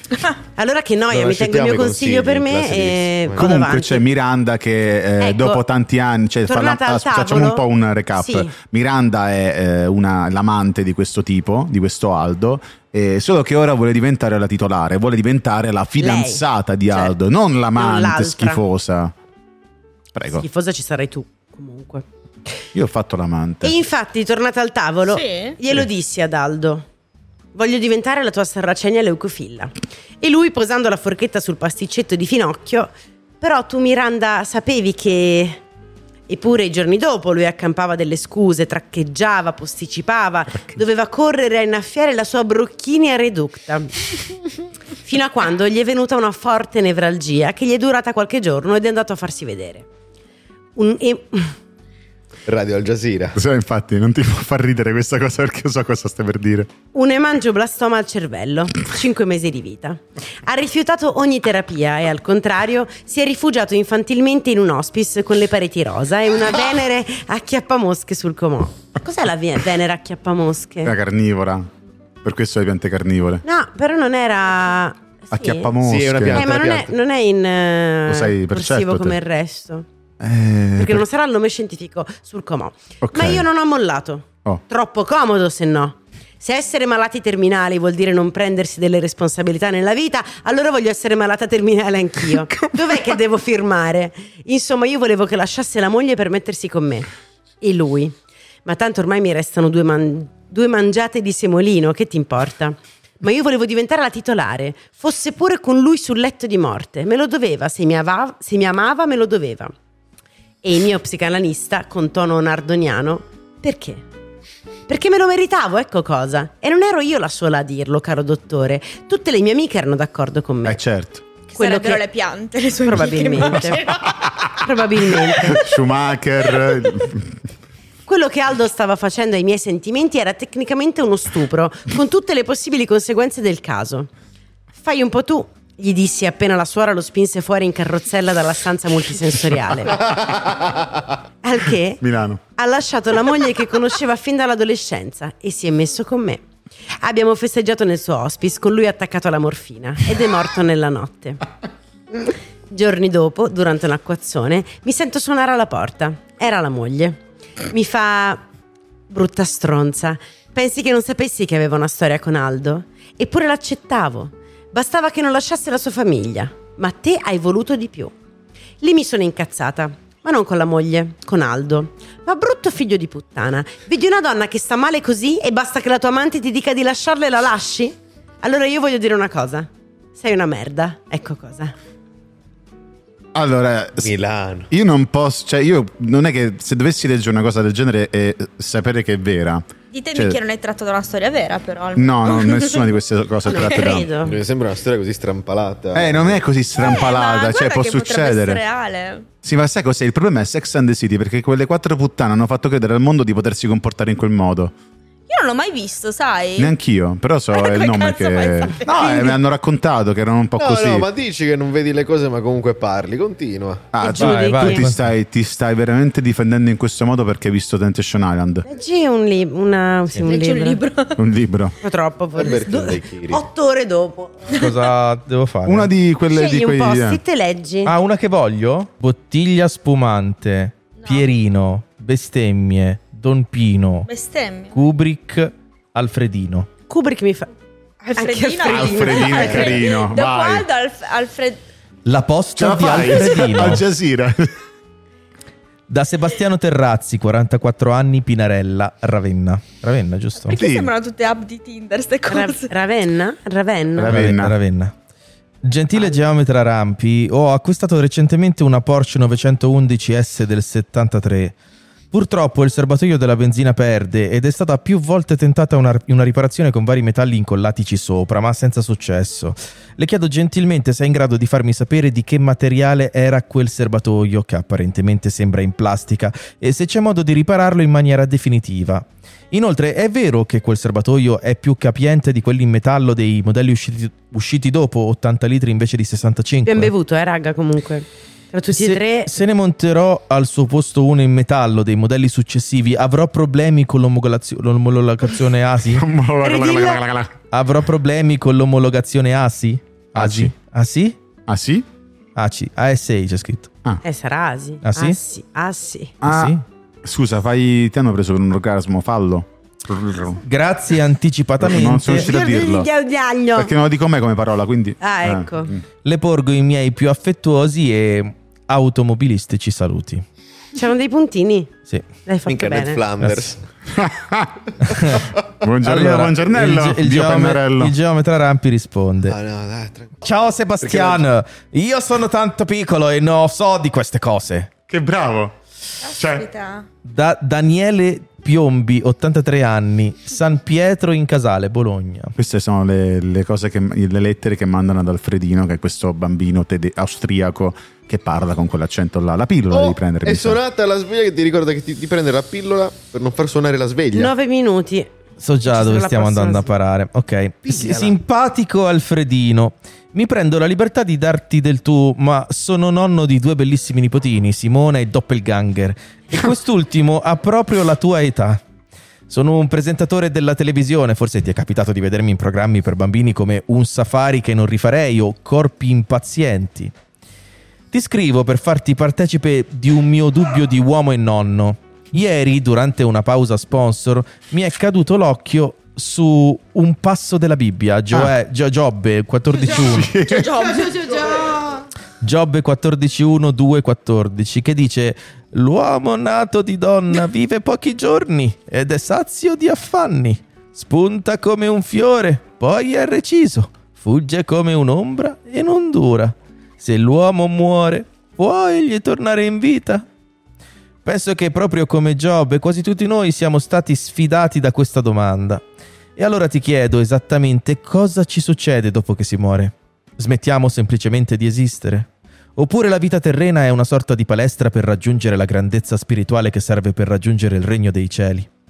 Allora che noia, No, mi tengo il mio accettiamo i consiglio consigli, per me classe e di- vado Comunque cioè, avanti. c'è Miranda che eh, Ecco, dopo tanti anni, cioè, tornata parla- al as- facciamo tavolo? un po' un recap. Sì. Miranda è eh, una- l'amante di questo tipo, di questo Aldo, eh, solo che ora vuole diventare la titolare, vuole diventare la fidanzata di certo. Aldo, non l'amante l'altra. schifosa. Prego, Schifosa ci sarai tu, comunque. io ho fatto l'amante. E infatti, tornata al tavolo, Sì? glielo dissi ad Aldo. Voglio diventare la tua sarracenia leucofilla. E lui, posando la forchetta sul pasticcetto di finocchio, però tu Miranda sapevi che... Eppure i giorni dopo lui accampava delle scuse, traccheggiava, posticipava, doveva correre a innaffiare la sua brocchinia reducta. Fino a quando gli è venuta una forte nevralgia che gli è durata qualche giorno ed è andato a farsi vedere. Un- e- Radio Al Jazeera. Sì, infatti, non ti può far ridere questa cosa perché io so cosa stai per dire. Un emangioblastoma al cervello, 5 mesi di vita. Ha rifiutato ogni terapia e al contrario si è rifugiato infantilmente in un hospice con le pareti rosa e una venere acchiappamosche sul comò. Cos'è la ve- venere È una acchiappamosche? carnivora, per questo le piante carnivore. No, però non era... sì. Acchiappamosche. Sì, è una Eh, pianta. ma non è, non è in eh, Lo sai per corsivo certo te. come il resto. Eh, Perché per- non sarà il nome scientifico sul comò. ok. Ma io non ho mollato. Oh. Troppo comodo, se no. Se essere malati terminali vuol dire non prendersi delle responsabilità nella vita, allora voglio essere malata terminale anch'io. Dov'è che devo firmare? Insomma, io volevo che lasciasse la moglie per mettersi con me. E lui. Ma tanto ormai mi restano due, man- due mangiate di semolino, che ti importa? Ma io volevo diventare la titolare, fosse pure con lui sul letto di morte. Me lo doveva, se mi, ava- se mi amava me lo doveva. E il mio psicanalista, con tono nardoniano, perché? Perché me lo meritavo, ecco cosa. E non ero io la sola a dirlo, caro dottore. Tutte le mie amiche erano d'accordo con me. Eh, certo. Che quello sarebbero che- le piante, le sue Probabilmente. amiche, immagino. Probabilmente. Schumacher. Quello che Aldo stava facendo ai miei sentimenti era tecnicamente uno stupro, con tutte le possibili conseguenze del caso. Fai un po' tu, gli dissi appena la suora lo spinse fuori in carrozzella dalla stanza multisensoriale. Al che Milano. ha lasciato la moglie che conosceva fin dall'adolescenza e si è messo con me. Abbiamo festeggiato nel suo hospice, con lui attaccato alla morfina ed è morto nella notte. Giorni dopo, durante un acquazzone, mi sento suonare alla porta. Era la moglie. Mi fa. brutta stronza. Pensi che non sapessi che avevo una storia con Aldo? Eppure l'accettavo. Bastava che non lasciasse la sua famiglia. Ma te hai voluto di più. Lì mi sono incazzata, ma non con la moglie, con Aldo. Ma brutto figlio di puttana, vedi una donna che sta male così e basta che la tua amante ti dica di lasciarla e la lasci? Allora io voglio dire una cosa. Sei una merda, ecco cosa. Allora, s- Milano. io non posso, cioè io non è che se dovessi leggere una cosa del genere e sapere che è vera. Ditemi Cioè- che non è tratto da una storia vera, però. almeno. No, no, nessuna di queste cose è Non tratta da... credo. Mi sembra una storia così strampalata. Eh, non è così Eh, ma strampalata, guarda cioè che può potrebbe succedere. essere reale. Sì, ma sai cos'è? Il problema è Sex and the City perché quelle quattro puttane hanno fatto credere al mondo di potersi comportare in quel modo. Io non l'ho mai visto, sai? Neanch'io, però so Come il nome cazzo fai che... a No, sapere? eh, mi hanno raccontato che erano un po' No, così. no, ma dici che non vedi le cose, ma comunque parli. Continua. Ah, E tu- giudichi. tu ti stai, ti stai veramente difendendo in questo modo perché hai visto Temptation Island, Leggi un, li- una, sì, un Leggi libro. un libro. un libro. Purtroppo. Alberto De Chiri. Otto ore dopo. Cosa devo fare? Una di quelle Scegli di un quei... eh. post-it e leggi. Ah, una che voglio? Bottiglia spumante, Pierino, bestemmie, Don Pino, Bestemmie. Kubrick, Alfredino. Kubrick mi fa... Alfredino, Alfredino. Alfredino è carino, Da vai. Alfred... La Ce posta la di fai? Al Alfredino. Jazeera. Da Sebastiano Terrazzi, 44 anni, Pinarella, Ravenna. Ravenna, giusto? Perché Sì. sembrano tutte app di Tinder, ste Ra- cose? Ravenna? Ravenna? Ra- Ravenna. Ravenna. Gentile geometra Rampi, ho acquistato recentemente una Porsche 911 S del 73. Purtroppo il serbatoio della benzina perde ed è stata più volte tentata una, una riparazione con vari metalli incollatici sopra, ma senza successo. Le chiedo gentilmente se è in grado di farmi sapere di che materiale era quel serbatoio, che apparentemente sembra in plastica, e se c'è modo di ripararlo in maniera definitiva. Inoltre è vero che quel serbatoio è più capiente di quelli in metallo dei modelli usciti, usciti dopo 80 litri invece di 65? Abbiamo bevuto, eh, raga, comunque. Tra tutti se, e tre. se ne monterò al suo posto uno in metallo dei modelli successivi, avrò problemi con l'omologazio- l'omologazione ASI? Avrò problemi con l'omologazione ASI? ASI. ASI? Ah sì? ASI? ASI c'è scritto. Eh, sarà Asi. Ah, sì? Assi, assi. Ah, Sì. Scusa, fai... ti hanno preso per un orgasmo, fallo. Grazie anticipatamente. Non sono riuscito a dirlo. Perché Perché... non lo dico a me come parola, quindi... Ah, ecco. mm. Le porgo i miei più affettuosi e automobilistici saluti. C'erano dei puntini. Sì. L'hai fatto Minchia, Ned bene. Flanders. Buongiorno, Allora, buongiornello. il, ge- il Dio geome- Pannarello. il geometra Rampi risponde. Ah, no, dai, tranquillo. Ciao Sebastiano, io sono tanto piccolo e non so di queste cose. Che bravo. Cioè, Caspita. Da Daniele Piombi, 83 anni, San Pietro in Casale, Bologna. queste sono le, le cose che, le lettere che mandano ad Alfredino, che è questo bambino tede- austriaco che parla con quell'accento là. La pillola Oh, devi prendere. è mi sa. suonata la sveglia che ti ricorda che ti, di prendere la pillola per non far suonare la sveglia. 9 minuti. So già Ci dove sarà stiamo la prossima andando a parare. Ok. S- Simpatico Alfredino. Mi prendo la libertà di darti del tu, ma sono nonno di due bellissimi nipotini, Simone e Doppelganger. E quest'ultimo ha proprio la tua età. Sono un presentatore della televisione, forse ti è capitato di vedermi in programmi per bambini come Un safari che non rifarei o Corpi impazienti. Ti scrivo per farti partecipe di un mio dubbio di uomo e nonno. Ieri, durante una pausa sponsor, mi è caduto l'occhio su un passo della Bibbia, Gioè- Gio- Giobbe 14.1. Giobbe 14.1, 2.14, che dice L'uomo nato di donna vive pochi giorni ed è sazio di affanni. Spunta come un fiore, poi è reciso. Fugge come un'ombra e non dura. Se l'uomo muore, può egli tornare in vita? Penso che proprio come Giobbe quasi tutti noi siamo stati sfidati da questa domanda. E allora ti chiedo esattamente cosa ci succede dopo che si muore? Smettiamo semplicemente di esistere? Oppure la vita terrena è una sorta di palestra per raggiungere la grandezza spirituale che serve per raggiungere il regno dei cieli?